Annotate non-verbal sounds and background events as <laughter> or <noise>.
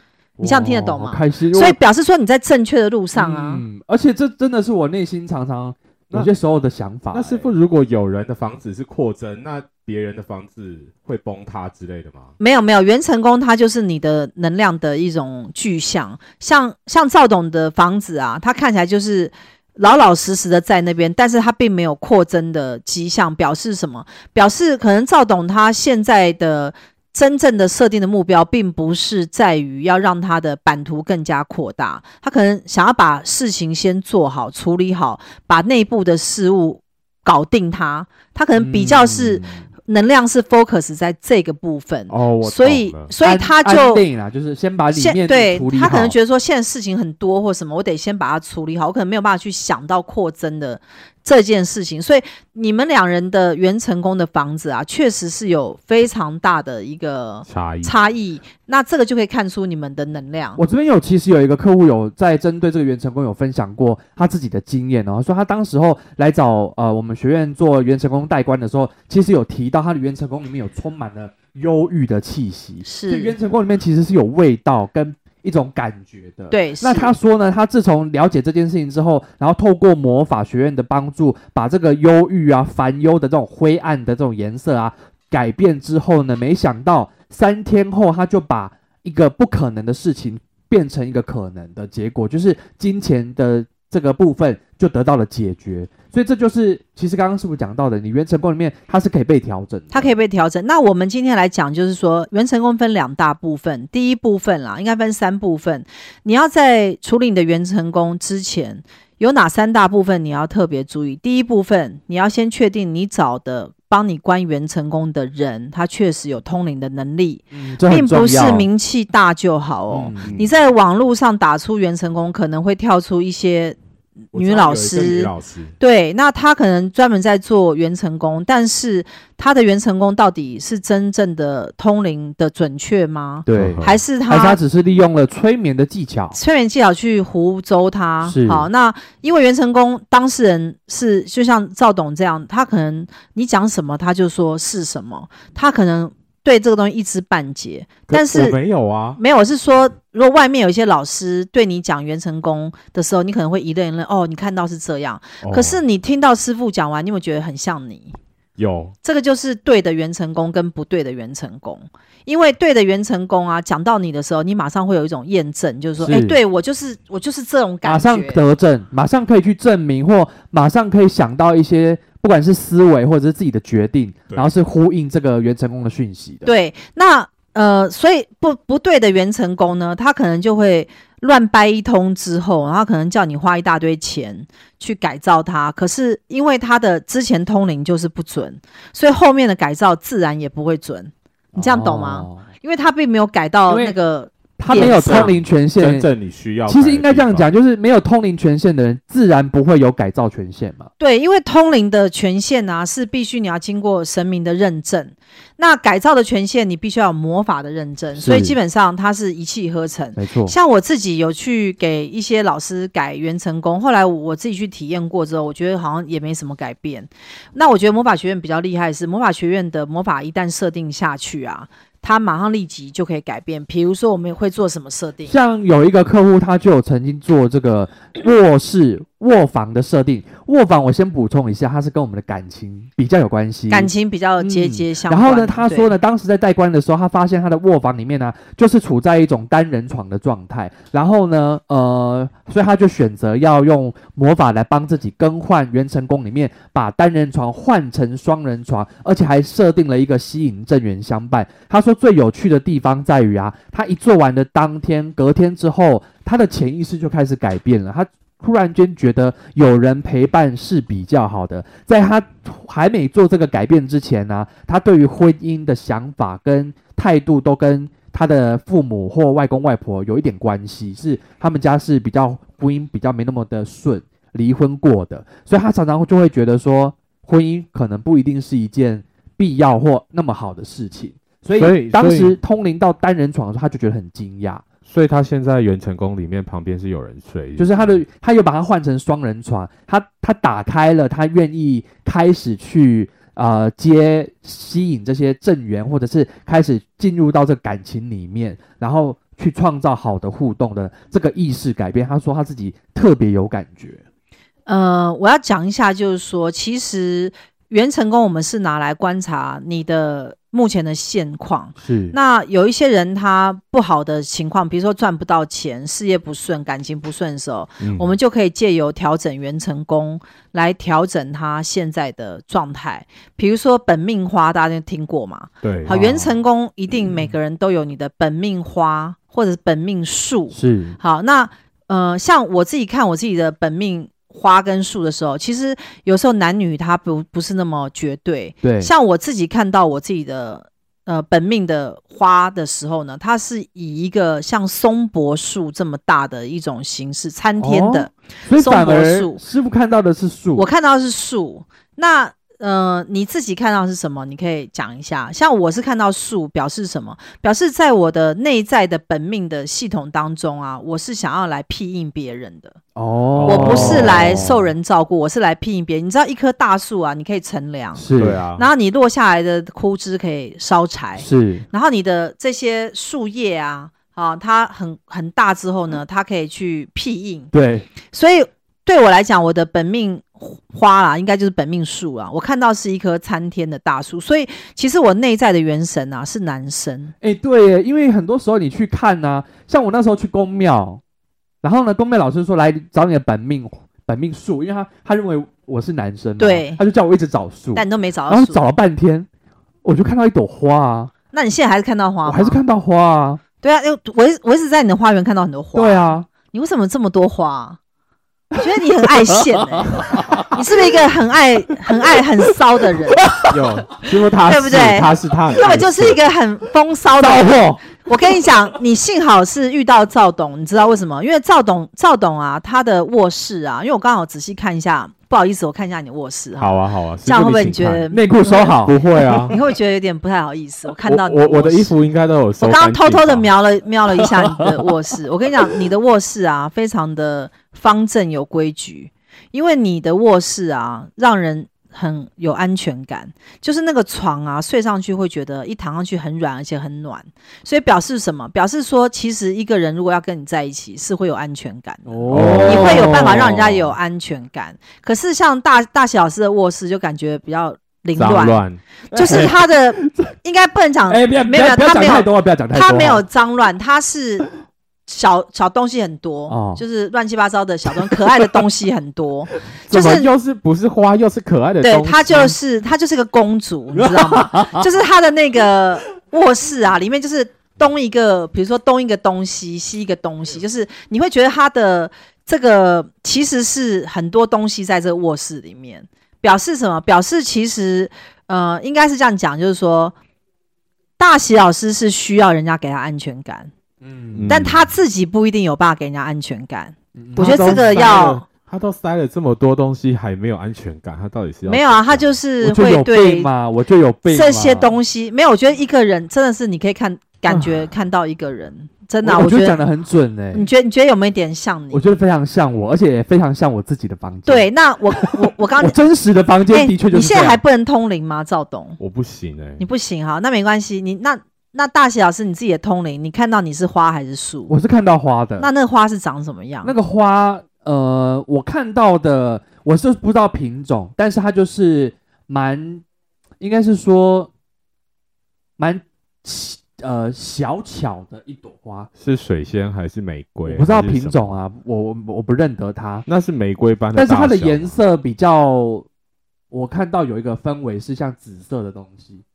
你这样听得懂哇吗好开心，因为所以表示说你在正确的路上啊。嗯，而且这真的是我内心常常那有些时候的想法。欸那师傅，如果有人的房子是扩增，那别人的房子会崩塌之类的吗？没有没有，原成功它就是你的能量的一种具象，像像赵董的房子啊，它看起来就是老老实实的在那边，但是它并没有扩增的迹象，表示什么？表示可能赵董他现在的真正的设定的目标，并不是在于要让他的版图更加扩大，他可能想要把事情先做好、处理好，把内部的事物搞定它，他可能比较是。能量是 focus 在这个部分，哦，我所以懂了所以安他安就定啦，就是先把里现面对处理他可能好觉得说现在事情很多或什么，我得先把它处理好，我可能没有办法去想到扩增的这件事情，所以你们两人的原成功的房子啊，确实是有非常大的一个差异差异，那这个就可以看出你们的能量。我这边有其实有一个客户有在针对这个原成功有分享过他自己的经验哦，他说他当时候来找呃我们学院做原成功代官的时候，其实有提到他的原成功里面有充满了忧郁的气息，是所以原成功里面其实是有味道跟一种感觉的。。对，那是他说呢，他自从了解这件事情之后，然后透过魔法学院的帮助，把这个忧郁啊、烦忧的这种灰暗的这种颜色啊改变之后呢，没想到三天后他就把一个不可能的事情变成一个可能的结果，就是金钱的这个部分就得到了解决。所以这就是其实刚刚师傅讲到的，你原成功里面它是可以被调整的，它可以被调整。那我们今天来讲，就是说原成功分两大部分，第一部分啦，应该分三部分。你要在处理你的原成功之前，有哪三大部分你要特别注意？第一部分，你要先确定你找的帮你关原成功的人，他确实有通灵的能力，嗯，这并很重不是要名气大就好哦。嗯你在网络上打出原成功，可能会跳出一些我知女道老有一个师女老师，对，那他可能专门在做元成功，但是他的元成功到底是真正的通灵的准确吗？对，还是嗯还是他他只是利用了催眠的技巧，催眠技巧去湖州他是？好，那因为元成功当事人是就像赵董这样，他可能你讲什么他就说是什么，他可能对这个东西一知半解，可但是我没有啊，没有，我是说，如果外面有一些老师对你讲元成功的时候，你可能会一愣一愣，哦，你看到是这样，可是哦你听到师傅讲完，你有没有觉得很像你？有这个就是对的原成功跟不对的原成功，因为对的原成功啊，讲到你的时候，你马上会有一种验证，就是说，是哎，对我就是我就是这种马感上觉。得证，马上可以去证明，或马上可以想到一些，不管是思维或者是自己的决定，对然后是呼应这个原成功的讯息的。，对，那呃，所以不不对的原成功呢，他可能就会乱掰一通之后，然后可能叫你花一大堆钱去改造它，可是因为他的之前通灵就是不准，所以后面的改造自然也不会准，你这样懂吗？哦？因为他并没有改到因为那个他没有点上通灵权限真，正你需要改的地其方，实应该这样讲，就是没有通灵权限的人，自然不会有改造权限嘛。对，因为通灵的权限啊，是必须你要经过神明的认证。那改造的权限，你必须要有魔法的认证，是所以基本上它是一气呵成。没错，像我自己有去给一些老师改元成功，后来我自己去体验过之后，我觉得好像也没什么改变。那我觉得魔法学院比较厉害的是，魔法学院的魔法一旦设定下去啊，他马上立即就可以改变。比如说，我们会做什么设定？像有一个客户，他就有曾经做这个卧室卧房的设定。卧房我先补充一下，它是跟我们的感情比较有关系。感情比较节节相嗯然关。后呢，他对说呢，当时在带官的时候，他发现他的卧房里面呢，就是处在一种单人床的状态。然后呢，呃，所以他就选择要用魔法来帮自己更换元成功里面把单人床换成双人床，而且还设定了一个吸引正缘相伴。他说最有趣的地方在于啊，他一做完的当天，隔天之后，他的潜意识就开始改变了。他突然间觉得有人陪伴是比较好的。在他还没做这个改变之前呢、他对于婚姻的想法跟态度都跟他的父母或外公外婆有一点关系，是他们家是比较婚姻比较没那么的顺，离婚过的，所以他常常就会觉得说，婚姻可能不一定是一件必要或那么好的事情。所所以以当所以时通灵到单人床的时候，他就觉得很惊讶，所以他现在元成功里面旁边是有人睡，就是他的，他又把它换成双人床，他他打开了，他愿意开始去呃接吸引这些正缘，或者是开始进入到这感情里面，然后去创造好的互动的这个意识改变。他说他自己特别有感觉，呃，我要讲一下，就是说，其实元成功我们是拿来观察你的目前的现况。是那有一些人他不好的情况，比如说赚不到钱、事业不顺、感情不顺的时候，嗯我们就可以借由调整元成功来调整他现在的状态。比如说本命花，大家都听过嘛？对啊好，哦元成功一定每个人都有你的本命花或者是本命树。是好，那呃，像我自己看我自己的本命花跟树的时候，其实有时候男女它不不是那么绝对。对像我自己看到我自己的呃本命的花的时候呢，它是以一个像松柏树这么大的一种形式参天的，所以反松柏而树师傅看到的是哦树，我看到的是树。那呃，你自己看到的是什么？你可以讲一下。像我是看到树，表示什么？表示在我的内在的本命的系统当中啊，我是想要来庇应别人的。哦，我不是来受人照顾，我是来庇应别人。你知道一棵大树啊，你可以乘凉，是对啊，然后你落下来的枯枝可以烧柴，是然后你的这些树叶啊，啊，它很很大之后呢，它可以去庇应。对所以对我来讲，我的本命花啦，应该就是本命树啊。我看到是一棵参天的大树，所以其实我内在的元神啊是男生，哎、对耶，因为很多时候你去看呢、像我那时候去公庙，然后呢，公庙老师说来找你的本命本命树，因为他他认为我是男生嘛，对他就叫我一直找树，但你都没找然到后树。哦找了半天，我就看到一朵花啊，那你现在还是看到花我吗？还是看到花啊，对啊，因为我一我一直在你的花园看到很多花。对啊，你为什么这么多花啊？我觉得你很爱现、 <laughs> 欸，你是不是一个很爱、很爱、很骚的 <laughs> 人？有师傅他对不对是他是他很爱睡，根本就是一个很风骚的骚人。货，我跟你讲，你幸好是遇到赵董，你知道为什么？因为赵董，赵董啊，他的卧室啊，因为我刚好仔细看一下，不好意思，我看一下你的卧室哈，好啊好啊，这样会师傅不会你请觉看得？内裤收好，不会啊你会不会觉得有点不太好意思？我看到你我我我卧的室衣服应该都有收我干净吧，刚刚偷偷的瞄了瞄了一下你 <laughs> 的卧室，我跟你讲，你的卧室啊，非常的方正有规矩，因为你的卧室啊，让人很有安全感，就是那个床啊，睡上去会觉得一躺上去很软，而且很暖，所以表示什么？表示说，其实一个人如果要跟你在一起，是会有安全感的。哦你会有办法让人家哦有安全感，可是像大大喜老师的卧室就感觉比较凌脏乱，乱，就是他 <laughs> 的应该不能讲哎、不要不没有要不要他讲没有太多啊，不要讲太多啊，它没有脏乱，它是小小东西很多，哦就是乱七八糟的小东西，可爱的东西很 <laughs> 多，就怎么是。又是不是花又是可爱的对，东西，她就是她就是个公主，你知道吗？就是她的那个卧室啊，里面就是东一个，比如说东一个东西，西一个东西，就是你会觉得她的这个其实是很多东西在这个卧室里面，表示什么？表示其实呃，应该是这样讲，就是说大喜老师是需要人家给他安全感，嗯嗯但他自己不一定有办法给人家安全感。嗯我觉得这个要他都塞了这么多东西，还没有安全感，他到底是要没有啊，怎样他就是嗯我就会有对病嘛，我就有病嘛，这些东西没有。我觉得一个人真的是你可以看感觉看到一个人，真的啊，啊我我觉觉得讲得的很准哎、你觉得你觉得有没有一点像你我？觉得非常像我，而且也非常像我自己的房间，对，。那我 <laughs> 我我刚我真实的房哎间的确就你是这现在样还不能通灵吗？赵董，我不行哎你，不行哈，那没关系，你那那大喜老师你自己的通灵，你看到你是花还是树？我是看到花的。那那个花是长什么样？那个花，呃，我看到的我是不知道品种，但是它就是蛮，应该是说蛮呃小巧的一朵花，是水仙还是玫我瑰？不知道还是什品么种，啊，我我我不认得它，那是玫瑰般的但是大小它吗，的颜色比较，我看到有一个氛围是像紫色的东西，